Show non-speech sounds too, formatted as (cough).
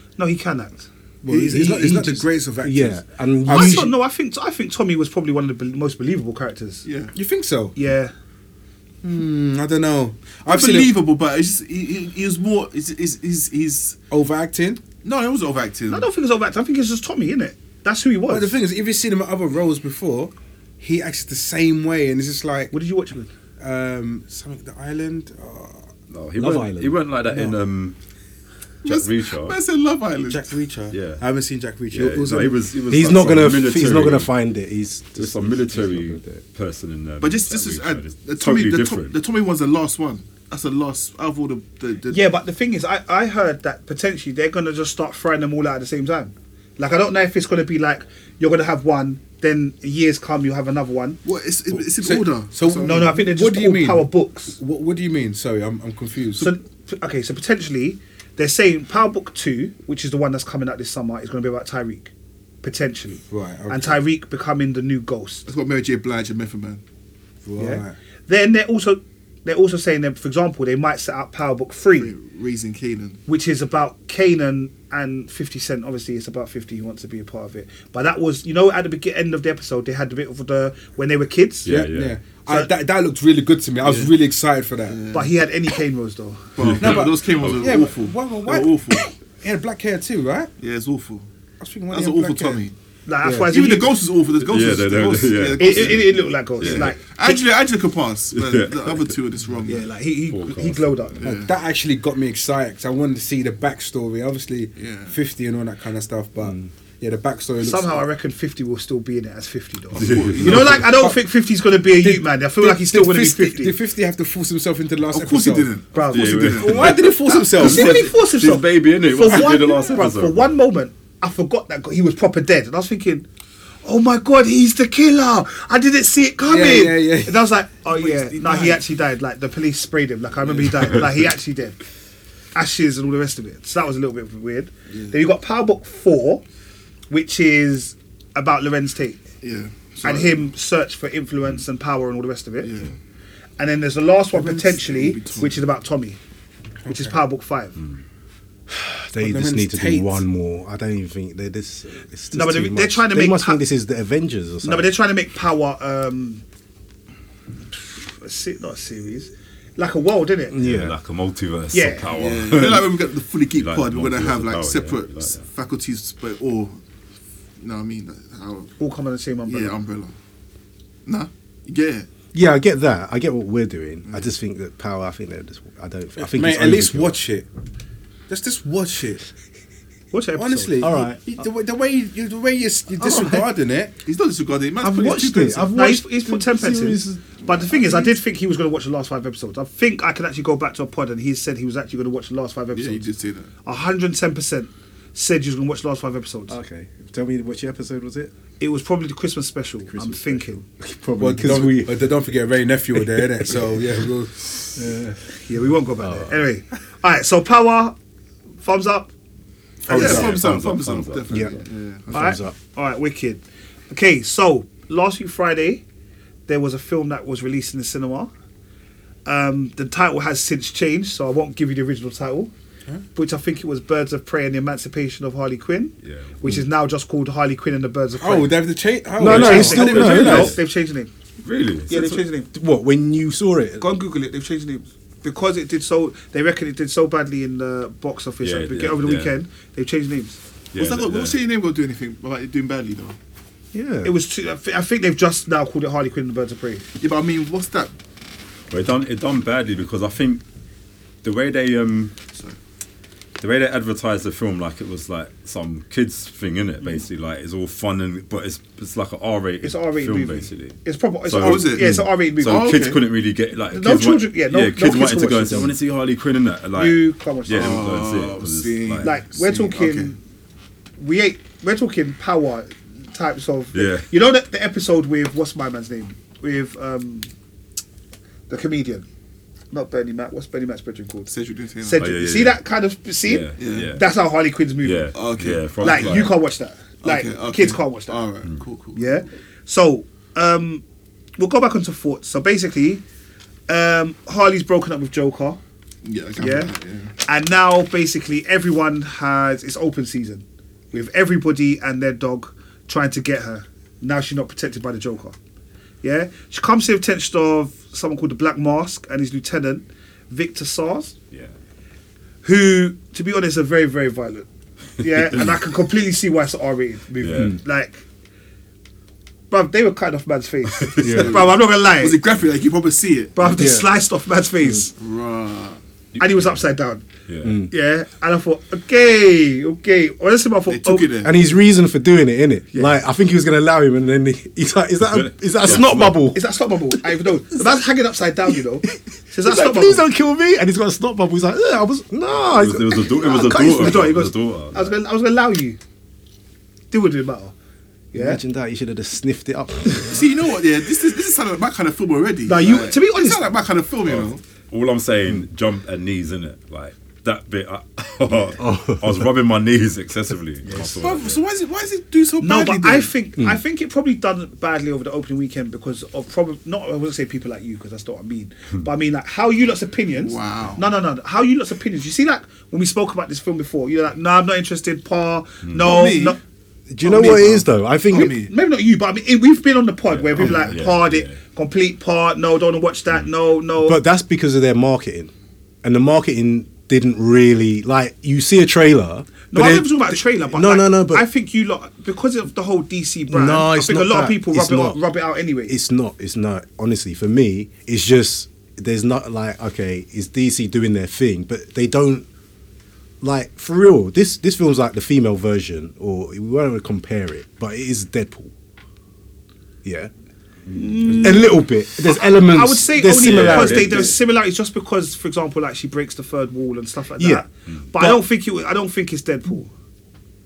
No, he can act. Well, he's, he's He- not, he's he not the just- greatest of actors. Yeah, and I usually- thought, no, I think I think Tommy was probably one of the be- most believable characters. Yeah, You think so? Yeah. Mm, I don't know. I it's believe believable, but it's just, he, he, he was more. Is is is he's overacting. no, it was overacting. I don't think it's all act. I think it's just Tommy, innit? That's who he was. But the thing is, if you've seen him at other roles before, he acts the same way, and it's just like what did you watch him in? um, something the island, uh, no, he Love wasn't. Island. He wasn't like that in um, Jack But I Reacher. said Love Island. Jack Reacher. Yeah. I haven't seen Jack Reacher. Yeah, It was no, a- he was. He was He's like not some gonna. f- He's not military- gonna find it. He's There's just some he's military not gonna do it. person in there. but just that this is we uh, showed. It's the Tommy. totally the, Tom, different. the Tommy one's the last one. That's the last out of all the the, the Yeah, but the thing is, I, I heard that potentially they're gonna just start throwing them all out at the same time. Like I don't know if it's gonna be like you're gonna have one, then years come you have another one. What it's it, it's in So- order. so- No, no, I think they're just What do you all mean? power books. What, what do you mean? Sorry, I'm, I'm confused. So okay, so potentially they're saying Power Book Two, which is the one that's coming out this summer, is gonna be about Tyreek, potentially. Right, okay. And Tyreek becoming the new Ghost. it's got Mary J. Blige and Method Man. right. Yeah. Then they're also they're also saying that, for example, they might set out Power Book Three, Raising Keenan. which is about Kanan and Fifty Cent. Obviously, it's about Fifty who wants to be a part of it. But that was, you know, at the begin- end of the episode, they had the bit of the when they were kids. Yeah, yeah. yeah. I, that, that looked really good to me. I was really excited for that. But he had any Kane roles though. But, no, but- but those Kenyans were Yeah, but awful. why- They why- were awful. He had black hair too, right? Yeah, it's awful. I was thinking, why That's he an had awful black hair? Tommy. Like that's why Even he- the ghost is awful. The ghost Yeah, is they- the they- (laughs) ghost. yeah. Yeah, the It, ghost it, is- it looked like ghosts. Like Angela, Angela could pass, but Yeah. the other two are just wrong. yeah, like he Poor he, he cast. glowed up. Like, that actually got me excited 'cause I wanted to see the backstory. Obviously, Yeah. 50 and all that kind of stuff, but yeah, the backstory looks Somehow I reckon 50 will still be in it as 50 (laughs) though. Yeah. You know, like I don't think 50's gonna be a youth man. I feel like he's still gonna be 50. Did 50 have to force himself into the last Of course he episode? didn't. Bruv. Of course he Yeah, didn't. Well, why did he (laughs) force himself? He didn't force His himself. baby, innit? For What he did one, the last bruv, episode. for one moment, I forgot that he was proper dead, and I was thinking, "Oh my god, he's the killer!" I didn't see it coming. Yeah, yeah, yeah. And I was like, "Oh But yeah, he no, he died. actually died. Like the police sprayed him. Like I remember he died. like (laughs) he actually did. Ashes and all the rest of it. So that was a little bit weird. Then you got Power Book Four, which is about Lorenz Tate Yeah. So- and him search for influence and power and all the rest of it. Yeah. And then there's the last one Lorenz potentially, will be Tommy. Mm. which is about Tommy, which is Power Book Five. They But just then need to it's do Tate. one more. I don't even think they this. It's just No, but too they- they're much. trying to They make must pa- think this is the Avengers or something. No, but they're trying to make power um a se- not a series, like a world, isn't it? Yeah, yeah. like a multiverse Yeah. of power. (laughs) Yeah. You know, like when we got the fully geek Like pod, we're gonna multiverse have of like power, yeah, separate like that. faculties, but all. You know what I mean? Like, how- All come under the same umbrella. yeah, umbrella. Nah, you get it. Yeah, I get that. I get what we're doing. I just think that power. I think they're just. I don't. I think Mate, it's at least overkill. watch it. Just just watch it. Watch that episode. Honestly, All right. you- you- the, way- the way you, the way you're, you're disregarding it. He's not disregarding. it. Man's I've putting his watched two it. pence in. I've No, he's, watched. he's put the ten pence series. in. But the thing is, I did think he was going to watch the last five episodes. I think I can actually go back to a pod and he said he was actually going to watch the last five Yeah, you episodes. did say that. hundred and ten percent. said you was gonna watch the last five episodes. Okay, tell me which episode was it? It was probably the Christmas special. I'm thinking. Probably Well, because don't, we. but don't forget Ray nephew were there, innit? So yeah, (laughs) we'll, (laughs) Yeah, we won't go back there. Anyway, all right. So power, thumbs up. yeah, up, thumbs up, thumbs up, thumbs up. definitely. Yeah. All right. Thumbs up. All right, wicked. Okay, so last week Friday, there was a film that was released in the cinema. Um, the title has since changed, so I won't give you the original title, which I think it was Birds of Prey and the Emancipation of Harley Quinn, Yeah. which is now just called Harley Quinn and the Birds of Prey. oh, they have to change. Oh, No, They've no, changed it's it. still- They've no, changed it. no. they've changed the name. Really? Yeah, So- they've changed the name. What when you saw it? Go and Google it. They've changed the name because it did so. They reckon it did so badly in the box office Yeah, at the yeah, begin- over the yeah. weekend. They've changed names. yeah, What's that? yeah. got- What's your name going to do anything about it doing badly though? Yeah. It was. Too, I, thi- I think they've just now called it Harley Quinn and the Birds of Prey. Yeah, but I mean, what's that? But it done it done badly because I think the way they um Sorry. the way they advertised the film like it was like some kids thing in it basically like it's all fun and but it's it's like an R rated It's an R-rated film movie. basically. It's proper. It's So- an R- Is it? Yeah, it's an R-rated movie. So Oh, kids okay. couldn't really get like No kids children- yeah, no- no kids kids wanted to watch go and this. say I want to see Harley Quinn in that like You Ah, can't watch yeah this. they won't go and see it Oh, 'cause it's, see. like, like we're See, talking, okay. we ain't. We're talking power types of. Yeah. You know that the episode with what's my man's name with um, the comedian, not Bernie Mac. What's Bernie Mac's bedroom called? Cedric didn't say that. Cedric. Oh, yeah, yeah, see yeah. that kind of scene? yeah yeah That's how Harley Quinn's movie. yeah Okay. yeah, from- Like you can't watch that. Like Okay, okay. kids can't watch that. All right, Mm. cool, cool. Yeah. So um, we'll go back onto thoughts. So basically, um, Harley's broken up with Joker. yeah, I can Yeah. remember that, yeah. And now basically everyone has it's open season with everybody and their dog trying to get her. Now she's not protected by the Joker. Yeah? She comes to the attention of someone called the Black Mask and his lieutenant, Victor Sars, yeah who, to be honest, are very, very violent. Yeah, and I can completely see why it's an R rated movie. Like Bruv, they were cut off man's face. Bruv, I'm not gonna lie. Was it Mm. graphic? Like you probably see it. Bruv, they Yeah. sliced off man's face. Bruh. And he was upside down. yeah Yeah, and I thought, okay, okay. Honestly, I thought, They took oh, it there. And his reason for doing it, innit? Like, I think he was going to allow him, and then he, he's like, "Is that a, is that a Yeah. snot bubble?" is that stop bubble? I even know. The man's hanging upside down, you know. Says that He's like, stop "Please bubble. don't kill me!" And he's got a snot bubble. He's like, "Yeah, I was no." it was, it was a do- it was a (laughs) I can't use daughter my He goes, it he was a goes, I was daughter gonna, I was gonna allow you. Deal with it, matter. Yeah. Imagine that. You should have just sniffed (laughs) it up. See, you know what? Yeah, this is this is sounding like my kind of film already. Nah, you- Like, to be it honest- sound like my kind of film, you know. all I'm saying jump and knees in it like that bit I, (laughs) I was rubbing my knees excessively when I saw that Bruv, bit. so why is it why does it do so No, badly? but I then? think Hmm. I think it probably done badly over the opening weekend because of probably not. I wouldn't say people like you because that's not what I mean. Hmm. but I mean like how you lot's opinions. Wow. No, no, no. How you lot's opinions. You see, like when we spoke about this film before, you're like, no, I'm not interested. Pa, Hmm. no, Not me. no. Do you know what it is though? I think Oh, me. Maybe not you, but I mean it- we've been on the pod where people yeah, like yeah, pard it, yeah. complete part. No, don't wanna watch that. No, no. Hmm. But that's because of their marketing, and the marketing didn't really like. You see a trailer. No, I then- wasn't talking about a trailer, but no, like, no, no. But I think you lot because of the whole DC brand. No, I it's think a not lot of that. people It's rub it, out, not. rub it out anyway. it's not. It's not. Honestly, for me, it's just there's not like okay, is DC doing their thing, but they don't like for real. This this film's like the female version, or we won't compare it, but it is Deadpool. Yeah, a little bit. There's elements. Mm. I would say there's only because similarities. they, there's similarities, just because, for example, like she breaks the third wall and stuff like that. Yeah. But, I don't think it. wa- I don't think it's Deadpool.